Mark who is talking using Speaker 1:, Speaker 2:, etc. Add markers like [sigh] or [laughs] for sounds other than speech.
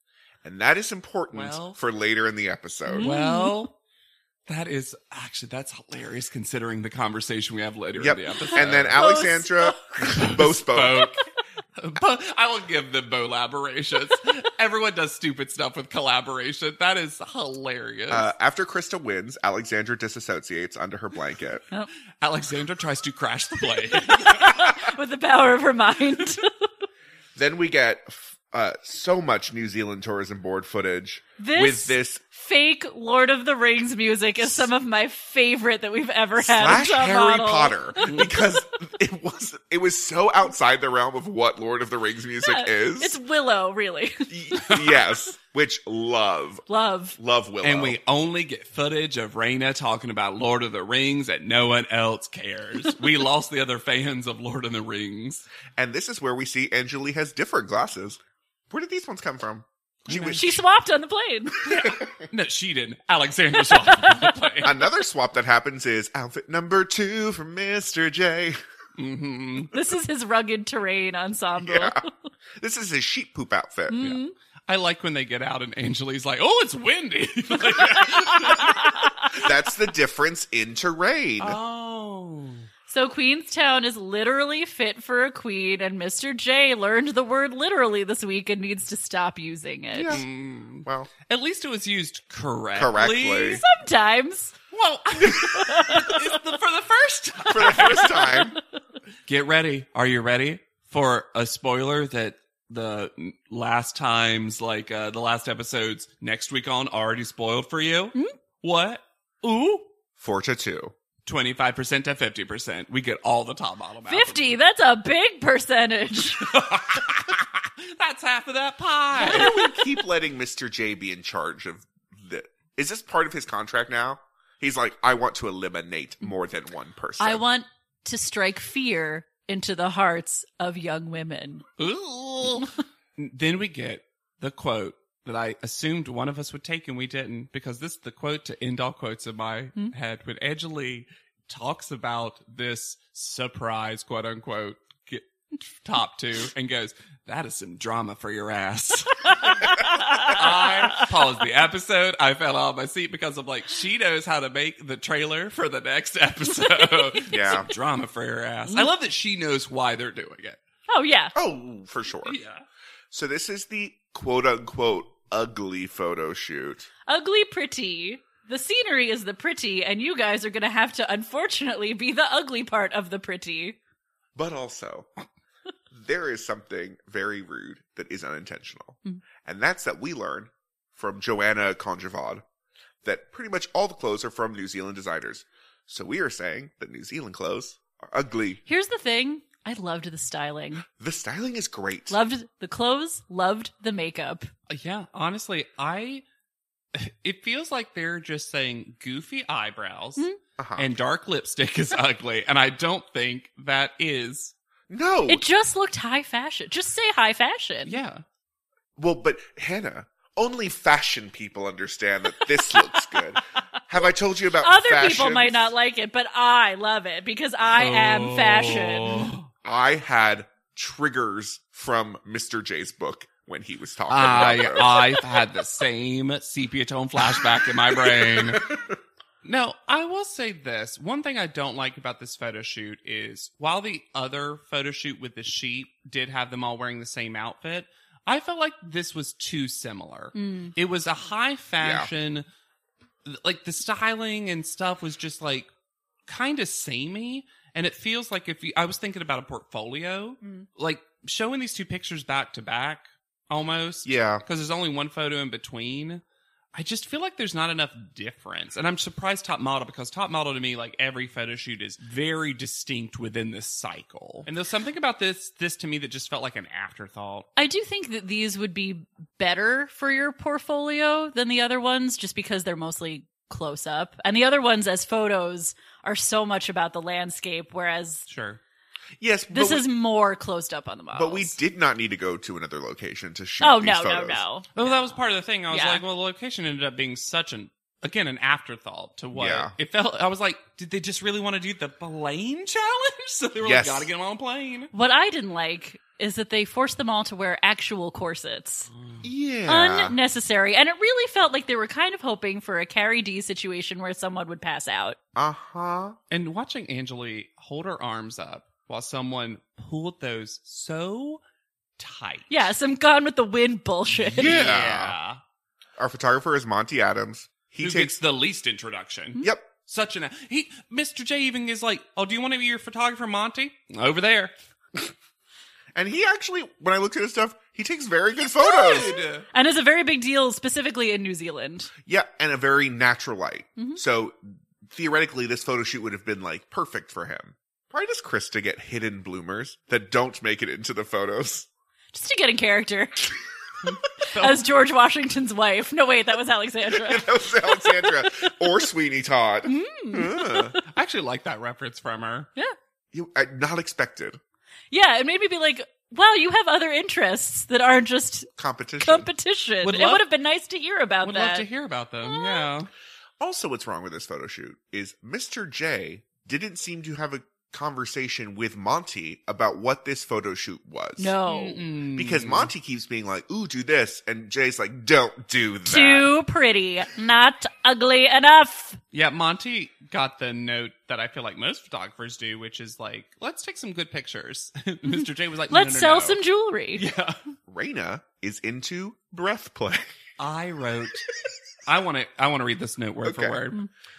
Speaker 1: and that is important
Speaker 2: Well-
Speaker 1: for later in the episode.
Speaker 3: Mm.
Speaker 2: well, that is actually that's hilarious considering the conversation we have Mm-hmm. later
Speaker 1: Yep.
Speaker 2: in the episode.
Speaker 1: And then Alexandra Bo spoke.
Speaker 2: [laughs] But I will give them bow collaborations. [laughs] Everyone does stupid stuff with collaboration. That is hilarious.
Speaker 1: Uh, after Krista wins, Alexandra disassociates under her blanket. [laughs]
Speaker 2: Alexandra tries to crash the plane. [laughs]
Speaker 3: With the power of her
Speaker 1: [laughs]
Speaker 3: mind.
Speaker 1: Then we get f- uh, so much New Zealand Tourism Board footage
Speaker 3: This,
Speaker 1: with this
Speaker 3: fake Lord of the Rings music is some of my favorite that we've ever had. as
Speaker 1: slash
Speaker 3: a
Speaker 1: Harry
Speaker 3: model. [laughs]
Speaker 1: Potter because it was it was so outside the realm of what Lord of the Rings music
Speaker 3: Yeah,
Speaker 1: is.
Speaker 3: It's Willow, really. [laughs]
Speaker 1: Y- [laughs] yes, which love
Speaker 3: Love.
Speaker 1: love Willow.
Speaker 2: and we only get footage of Raina talking about Lord of the Rings and no one else cares. we lost the other fans of Lord of the Rings.
Speaker 1: And this is where we see Angelique has different glasses. Where did these ones come from? She
Speaker 3: [laughs]
Speaker 1: was
Speaker 3: She swapped on the plane. [laughs]
Speaker 2: No, she didn't. Alexandra saw the plane. [laughs]
Speaker 1: another swap that happens is outfit number two for Mr. J.
Speaker 2: hmm
Speaker 3: This is his rugged terrain ensemble.
Speaker 1: Yeah. This is his sheep poop outfit.
Speaker 3: Mhm.
Speaker 2: I like when they get out and Angelie's like, "Oh, it's windy." Like,
Speaker 1: That's the difference in terrain.
Speaker 2: [laughs] oh,
Speaker 3: [laughs] so Queenstown is literally fit for a queen, and Mr. J learned the word literally this week and needs to stop using it.
Speaker 1: Yeah.
Speaker 2: Mm.
Speaker 1: well,
Speaker 2: at least it was used correctly.
Speaker 1: Correctly.
Speaker 3: Sometimes.
Speaker 2: Well, [laughs] it's the, for the first time.
Speaker 1: for the first time,
Speaker 3: [laughs]
Speaker 2: Get ready. Are you ready for a spoiler that the last times, like uh, the last episodes next week on, already spoiled for you?
Speaker 3: Hmm?
Speaker 2: What? Ooh.
Speaker 1: four to two.
Speaker 2: 25% to 50%. We get all the top model. Malcolm.
Speaker 3: 50, that's a big [laughs] percentage.
Speaker 2: That's half of that [laughs]
Speaker 1: Why
Speaker 2: pie.
Speaker 1: do we keep letting Mr. J be in charge of the? Is this part of his contract now? He's like, I want to eliminate more than one person.
Speaker 3: I want to strike fear into the hearts of young [laughs] women.
Speaker 2: Ooh. then we get the quote that I assumed one of us would take and we didn't because this is the quote to end all quotes in my
Speaker 3: Hmm.
Speaker 2: head when Angelique talks about this surprise quote unquote get, top two and goes, that is some drama for your ass. [laughs]
Speaker 3: Oh,
Speaker 2: I paused the episode. I fell out of my seat because I'm like, she knows how to make the trailer for the next [laughs] episode.
Speaker 1: Yeah.
Speaker 2: Some drama for her ass. I love that she knows why they're doing it.
Speaker 3: oh, yeah.
Speaker 1: Oh, for sure.
Speaker 2: Yeah.
Speaker 1: So this is the quote unquote ugly photo shoot.
Speaker 3: Ugly pretty. The scenery is the pretty, and you guys are going to have to, unfortunately, be the ugly part of the pretty.
Speaker 1: But also, there is something very rude that is unintentional.
Speaker 3: Mhm.
Speaker 1: And that's that we learn from Joanna Conjavad that pretty much all the clothes are from New Zealand designers. So we are saying that New Zealand clothes are ugly.
Speaker 3: Here's the thing I loved the styling,
Speaker 1: The styling is great.
Speaker 3: loved the clothes, loved the makeup.
Speaker 2: Yeah. Honestly, I, [laughs] it feels like they're just saying goofy eyebrows
Speaker 3: Hmm.
Speaker 1: Uh-huh.
Speaker 2: and dark lipstick
Speaker 3: [laughs]
Speaker 2: is ugly. And I don't think that is.
Speaker 1: no.
Speaker 3: It just looked high fashion. Just say high fashion.
Speaker 2: Yeah.
Speaker 1: well, but Hannah, only fashion people understand that
Speaker 3: [laughs]
Speaker 1: this looks good. Have I told you about
Speaker 3: Other people
Speaker 1: fashions?
Speaker 3: might not like it, but I love it because I am fashion.
Speaker 2: Oh.
Speaker 1: I had triggers from Mr. J's book when he was talking
Speaker 2: Ah,
Speaker 1: about those.
Speaker 2: I I've had the same sepia tone flashback in my
Speaker 3: [laughs]
Speaker 2: brain. Now, I will say this. One thing I don't like about this photo shoot is while the other photo shoot with the sheep did have them all wearing the same outfit, I felt like this was too similar.
Speaker 3: Mm.
Speaker 2: It was a high fashion, like the styling and stuff was just like kind of samey. And it feels like if you, I was thinking about a portfolio,
Speaker 3: Mm.
Speaker 2: like showing these two pictures back to back almost
Speaker 1: Yeah.
Speaker 2: because there's only one photo in between. I just feel like there's not enough difference. And I'm surprised Top Model because Top Model to me, like every photo shoot is very distinct within this cycle. And there's something about this, this to me that just felt like an afterthought.
Speaker 3: I do think that these would be better for your portfolio than the other ones just because they're mostly close up. And the other ones as photos are so much about the landscape whereas
Speaker 2: Sure.
Speaker 1: Yes,
Speaker 3: this
Speaker 1: but we-
Speaker 3: is more closed up on the models.
Speaker 1: But we did not need to go to another location to shoot.
Speaker 3: Oh
Speaker 1: these
Speaker 3: no, no,
Speaker 1: photos.
Speaker 3: no.
Speaker 2: Well, that was part of the thing. I was
Speaker 3: Yeah.
Speaker 2: like, well, the location ended up being such an, again, an afterthought to what
Speaker 1: Yeah.
Speaker 2: it felt. I was like, did they just really want to do the plane [laughs] challenge? So they were
Speaker 1: Yes.
Speaker 2: like, gotta get them on a plane.
Speaker 3: What I didn't like is that they forced them all to wear actual corsets.
Speaker 1: Yeah.
Speaker 3: Unnecessary. And it really felt like they were kind of hoping for a Carrie D situation where someone would pass out.
Speaker 1: uh huh.
Speaker 2: And watching Angeli hold her arms up while someone pulled those so tight.
Speaker 3: Yeah, some gone with the wind bullshit.
Speaker 1: Yeah. Our photographer is Monty Adams.
Speaker 2: He
Speaker 1: He
Speaker 2: Who
Speaker 1: takes.
Speaker 2: gets Hmm? the least
Speaker 3: Hmm?
Speaker 2: introduction.
Speaker 1: Yep.
Speaker 2: Such an he Mr. J even is like, Oh, do you want to be your photographer, Monty? Over there.
Speaker 1: And he actually, when I looked at his stuff, he takes very good photos.
Speaker 2: Good. [laughs]
Speaker 3: And it's a very big deal specifically in New Zealand.
Speaker 1: Yeah, and a very natural light.
Speaker 3: Mhm.
Speaker 1: So theoretically, this photo shoot would have been like perfect for him. Why does Krista get hidden bloomers that don't make it into the photos? [laughs]
Speaker 3: Just to get in
Speaker 2: [laughs]
Speaker 3: character
Speaker 2: Oh.
Speaker 3: as George Washington's wife. No, wait, that
Speaker 2: [laughs]
Speaker 3: was Alexandra.
Speaker 1: that was Alexandra or Sweeney Todd.
Speaker 3: [laughs] Mm.
Speaker 1: Ugh.
Speaker 2: I actually like that reference from her.
Speaker 1: You, uh, not expected.
Speaker 3: Yeah, it made me be like, wow, you have other interests that aren't just
Speaker 1: Competition.
Speaker 3: competition.
Speaker 2: Would
Speaker 3: it
Speaker 2: love-
Speaker 3: would have been nice to hear about
Speaker 2: Would
Speaker 3: that.
Speaker 2: love to hear about them. Yeah.
Speaker 1: Also, what's wrong with this photo shoot is Mr. J didn't seem to have a conversation with Monty about what this photo shoot was.
Speaker 3: No.
Speaker 2: Mm-mm.
Speaker 1: Because Monty keeps being like, ooh, do this. And Jay's like, don't do that.
Speaker 3: Too pretty, not ugly enough.
Speaker 2: Yeah, Monty got the note that I feel like most photographers do, which is like, let's take some good pictures. [laughs] Mr. J was like, "No,
Speaker 3: Let's
Speaker 2: no,
Speaker 3: sell
Speaker 2: no."
Speaker 3: some jewelry.
Speaker 2: [laughs] Yeah.
Speaker 1: Raina is into
Speaker 3: [laughs]
Speaker 1: breath play. [laughs]
Speaker 2: I wrote. [laughs] I want to. I want to read this note word
Speaker 1: Okay.
Speaker 2: for
Speaker 3: Mm.
Speaker 2: word.